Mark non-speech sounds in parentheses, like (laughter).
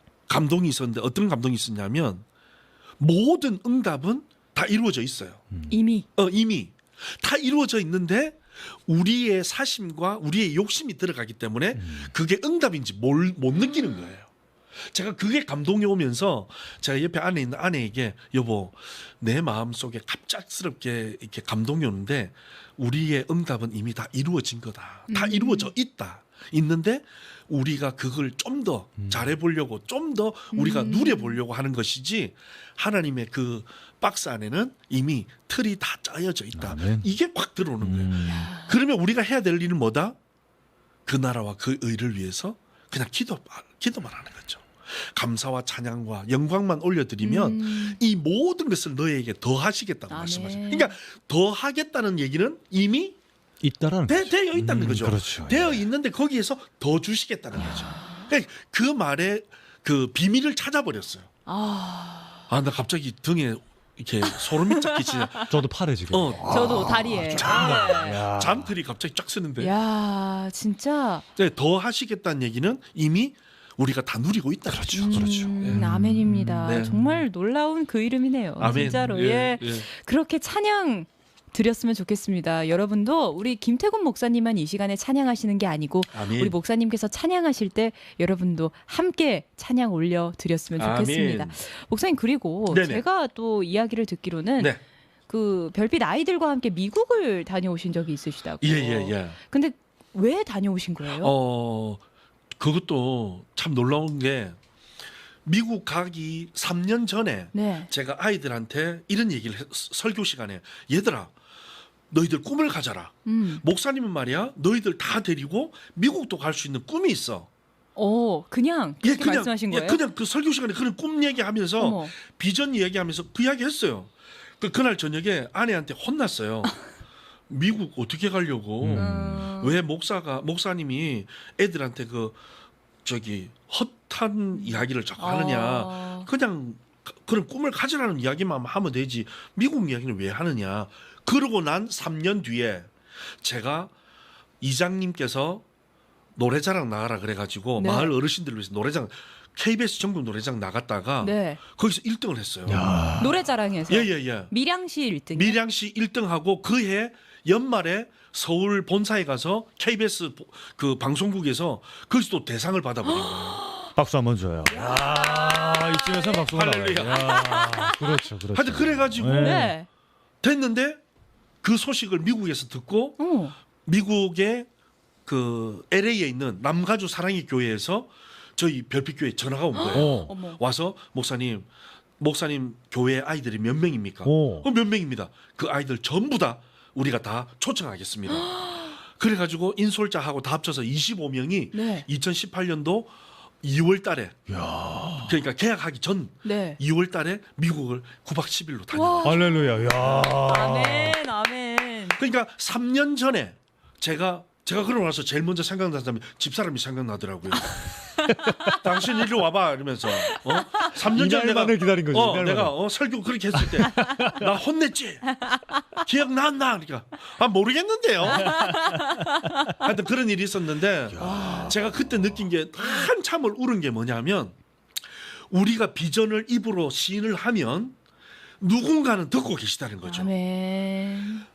감동이 있었는데 어떤 감동이 있었냐면 모든 응답은 다 이루어져 있어요. 이미 어, 이미 다 이루어져 있는데 우리의 사심과 우리의 욕심이 들어가기 때문에 그게 응답인지 몰, 못 느끼는 거예요. 제가 그게 감동이 오면서 제가 옆에 안에 있는 아내에게 여보 내 마음 속에 갑작스럽게 이렇게 감동이 오는데 우리의 응답은 이미 다 이루어진 거다. 다 음. 이루어져 있다. 있는데 우리가 그걸 좀 더 잘해 보려고 좀 더 우리가 음. 누려 보려고 하는 것이지 하나님의 그 박스 안에는 이미 틀이 다 짜여져 있다. 아멘. 이게 확 들어오는 거예요. 음. 그러면 우리가 해야 될 일은 뭐다? 그 나라와 그 의를 위해서 그냥 기도 기도만 하는 거죠. 감사와 찬양과 영광만 올려드리면 음. 이 모든 것을 너에게 더 하시겠다고 아멘. 말씀하세요. 그러니까 더 하겠다는 얘기는 이미 있다라는 되. 되어 있다는 음, 거죠. 그렇죠. 되어 있는데 거기에서 더 주시겠다는 거죠. 그러니까 그 말에 그 비밀을 찾아버렸어요. 아 아 나 갑자기 등에 이렇게 소름이 쫙 끼치네. (laughs) 저도 파래지게. 어 저도 다리에 야. 잠들이 갑자기 쫙 쓰는데 야 진짜 네, 더 하시겠다는 얘기는 이미 우리가 다 누리고 있다. 그렇죠. 그렇죠. 음, 예. 아멘입니다. 네. 정말 놀라운 그 이름이네요. 아멘. 진짜로 예. 예. 그렇게 찬양 드렸으면 좋겠습니다. 여러분도 우리 김태곤 목사님만 이 시간에 찬양하시는 게 아니고 아멘. 우리 목사님께서 찬양하실 때 여러분도 함께 찬양 올려 드렸으면 좋겠습니다. 아멘. 목사님 그리고 네네. 제가 또 이야기를 듣기로는 네. 그 별빛 아이들과 함께 미국을 다녀오신 적이 있으시다고. 예, 예, 예. 근데 왜 다녀오신 거예요? 어, 그것도 참 놀라운 게 미국 가기 3년 전에 네. 제가 아이들한테 이런 얘기를 했, 설교 시간에 얘들아 너희들 꿈을 가져라. 음. 목사님은 말이야 너희들 다 데리고 미국도 갈 수 있는 꿈이 있어. 어, 그냥 예, 그렇게 말씀하신 예, 거예요? 그냥 그 설교 시간에 그런 꿈 얘기하면서 어머. 비전 이야기하면서 그 이야기 했어요. 그 그날 저녁에 아내한테 혼났어요. (laughs) 미국 어떻게 가려고? 음. 음. 왜 목사가 목사님이 애들한테 그 저기 헛한 이야기를 자꾸 하느냐? 아. 그냥 그- 그런 꿈을 가지라는 이야기만 하면 되지. 미국 이야기는 왜 하느냐? 그러고 난 3년 뒤에 제가 이장님께서 노래자랑 나가라 그래가지고 네. 마을 어르신들을 위해서 노래장 KBS 전국 노래장 나갔다가 네. 거기서 1등을 했어요. 야. 노래 자랑에서 예예예. 밀양시 1등. 밀양시 1등하고 그해 연말에 서울 본사에 가서 KBS 보- 그 방송국에서 거기서 또 대상을 받아버린 거예요. (gasps) 박수 한번 줘요. 야, 이쯤에서 박수가 할렐루야. 나와요. 야, 그렇죠, 그렇죠. 하여튼 그래가지고 네. 네. 됐는데 그 소식을 미국에서 듣고 어. 미국의 그 LA에 있는 남가주 사랑의 교회에서 저희 별빛교회 전화가 온 거예요. 어. 어머. 와서 목사님, 목사님 교회 아이들이 몇 명입니까? 오. 어, 몇 명입니다. 그 아이들 전부 다 우리가 다 초청하겠습니다. 그래가지고 인솔자하고 다 합쳐서 25명이 네. 2018년도 2월 달에 야. 그러니까 계약하기 전 네. 2월 달에 미국을 9박 10일로 다녀. 와. 할렐루야. 야. 아멘. 아멘. 그러니까 3년 전에 제가 제가 그러고 나서 제일 먼저 생각나는 사람이 집사람이 생각나더라고요. (laughs) 당신 이리 와봐 이러면서 어? 3년 전에 내가 이날만을 기다린 거지. 어, 이날만을. 내가 어, 설교 그렇게 했을 때 (laughs) 나 혼냈지. 기억났나? 그러니까 아 모르겠는데요. (laughs) 하여튼 그런 일이 있었는데 제가 그때 느낀 게 한참을 울은 게 뭐냐면 우리가 비전을 입으로 시인을 하면 누군가는 듣고 계시다는 거죠. 아멘.